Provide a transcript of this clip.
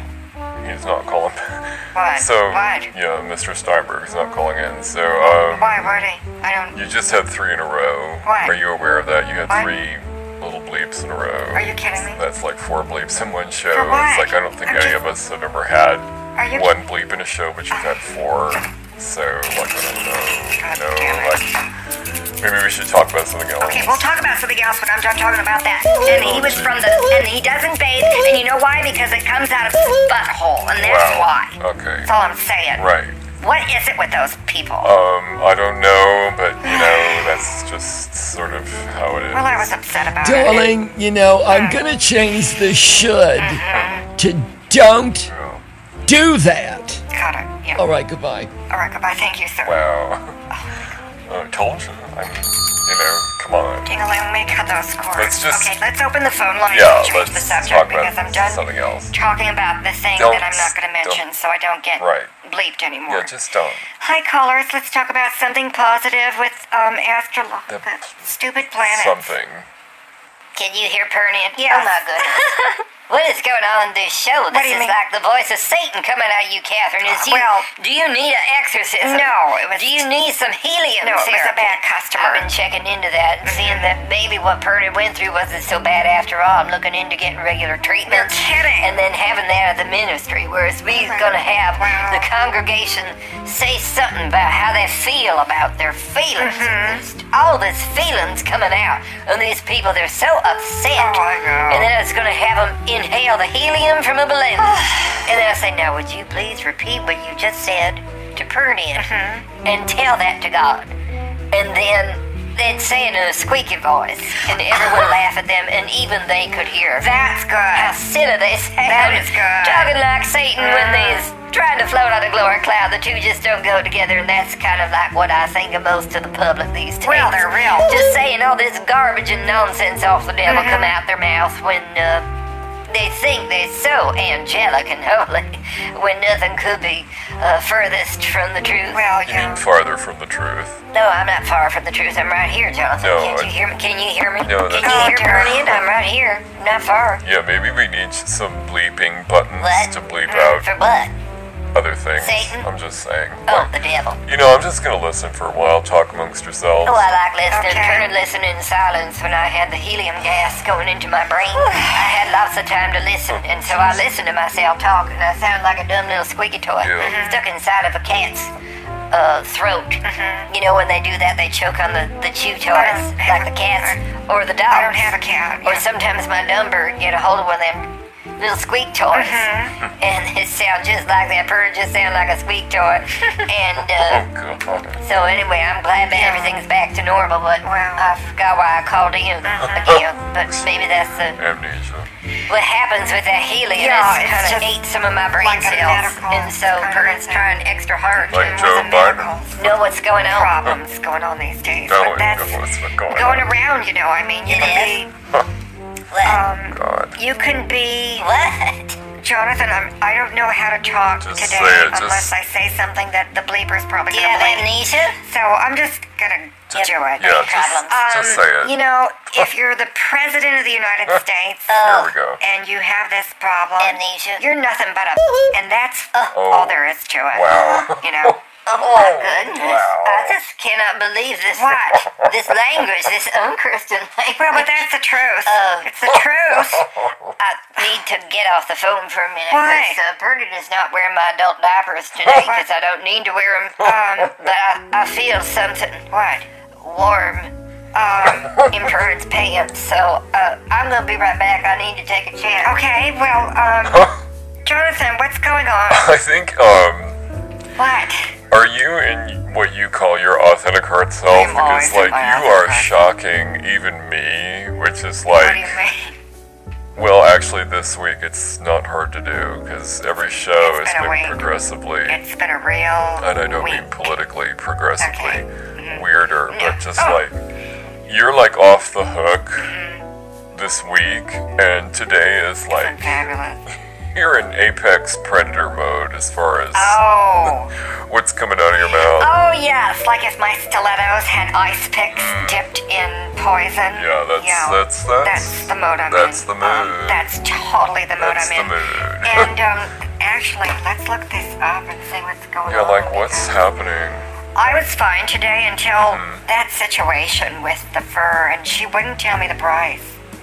he's not calling. what? so what? yeah, Mr. Steinberg's not calling in. So um. Why would he? I don't. You just had three in a row. What? Are you aware of that? You had What? three little bleeps in a row. Are you kidding me? That's like four bleeps in one show. For what? It's like I don't think I'm any just- of us have ever had Are you- one bleep in a show, but you've had four. So, like, God I damn don't know. No, it. like, maybe we should talk about something else. Okay, we'll talk about something else when I'm done talking about that. And he was from the, and he doesn't bathe, and you know why? Because it comes out of his butthole, and that's wow. why. Okay. That's all I'm saying. Right. What is it with those people? Um, I don't know, but you know, that's just sort of how it is. well, I was upset about it. Darling, you know, I'm gonna change the should to don't Yeah. do that. Got it. Yeah. All right, goodbye. All right, goodbye. Thank you, sir. Wow. I told you. I mean, you know, come on. Ding a ling, make cut those cords. Let's just- okay, let's open the phone line Yeah, and change the let's subject talk because I'm about done something else. talking about the thing Don't that I'm not s- going to don't- mention so I don't get Right. bleeped anymore. Yeah, just don't. Hi, callers. Let's talk about something positive with um, astrolo- The- the stupid planet. Something. Can you hear Pernian? Yes. Oh my goodness. what is going on in this show? This What do you is mean? like the voice of Satan coming out of you, Catherine. Is you, Well- do you need an exorcism? No, it was- Do you need some helium No, it was a therapy? bad customer. I've been checking into that and seeing that maybe what Pernian went through wasn't so bad after all. I'm looking into getting regular You're treatment. kidding. Oh And then having that at the ministry, whereas we're going to have Wow. the congregation say something about how they feel about their feelings. Mm-hmm. All this feelings coming out on these people. They're so upset. Oh, I know. And then it's going to have them inhale the helium from a balloon. and then I say, now would you please repeat what you just said to Pernian and tell that to God? And then. They'd say it in a squeaky voice, and everyone would laugh at them, and even they could hear. That's How good. silly they sound. That is good. Talking like Satan when they's trying to float on a glory cloud. The two just don't go together, and that's kind of like what I think of most to the public these days. Well, they're real. Just saying all this garbage and nonsense off the devil come out their mouth when, uh, they think they're so angelic and holy when nothing could be uh, furthest from the truth. Well, You yeah. mean farther from the truth? No, I'm not far from the truth. I'm right here, Jonathan. No, Can't I- you hear me? Can you hear me? No, that's- Can you hear Oh, darn. Pernian? I'm right here. Not far. Yeah, maybe we need some bleeping buttons What? to bleep For Mm. out what? other things. Satan? I'm just saying. Oh, Like, the devil. you know, I'm just gonna listen for a while, talk amongst yourselves. Oh, I like listening. Okay. Couldn't listen in silence when I had the helium gas going into my brain. I had lots of time to listen, and so I listened to myself talk, and I sound like a dumb little squeaky toy Yeah. Mm-hmm. Mhm. stuck inside of a cat's uh, throat. You know, when they do that, they choke on the, the chew Mm-hmm. I toys, don't like have the a- cats or the dogs. I don't have a cat. Or sometimes my dumb bird get a hold of one of them little squeak toys, Mm-hmm. and it sound just like that. Purr just sound like a squeak toy, and. Uh, Oh god. so anyway, I'm glad that everything's back to normal, but Wow. I forgot why I called in Uh-huh. again. But maybe that's the, Amnesia. what happens with that helium. Yeah, it's it's kind of just ate some of my brain like a cells, medical and so kind of Perkins thing. trying extra hard Like to Joe Wasn't Biden. miracles. know what's going on. Problems going on these days. No, but that's no, what's been going going on? around, you know. I mean, you It can be, What? um, God. you can be, what? Jonathan. I'm, I don't know how to talk Just today say it, unless just- I say something that the bleeper's probably Do you gonna have bleep. amnesia? So I'm just gonna do it. Yeah, problems. just, just say it. You know, if you're the president of the United States Here we go. and you have this problem, Amnesia. you're nothing but a, and that's Oh. all there is to it. Wow. You know. Oh my goodness! wow. I just cannot believe this. What? This language, this unchristian language. Well, but that's the truth. Oh. It's the truth. I need to get off the phone for a minute. Why? Because uh, Perdon is not wearing my adult diapers today because I don't need to wear them. Um, but I, I feel something What? warm um, in Perdon's pants. So uh, I'm going to be right back. I need to take a chance. Okay. Well, um, Jonathan, what's going on? I think um What? are you in what you call your authentic heart self? I'm always Because in like my you authentic are heart. shocking even me, which is What do you like mean? well actually this week it's not hard to do because every show It's has been a week. been progressively It's been a real and I don't week. mean politically progressively Okay. Mm-hmm. weirder, Yeah. but just Oh. like you're like off the hook Mm-hmm. this week and today It's is been like fabulous. you're in apex predator mode as far as Oh. what's coming out of your mouth. Oh yes, like if my stilettos had ice picks dipped in poison. Mm. Yeah, that's that's that's that's the mode I'm that's in. the Um, mood. that's totally the mode that's I'm the in. mood. And um, actually, let's look this up and see what's going yeah, on. like what's Mm-hmm. because happening? I was fine today until that situation with the fur, and she wouldn't tell me the price.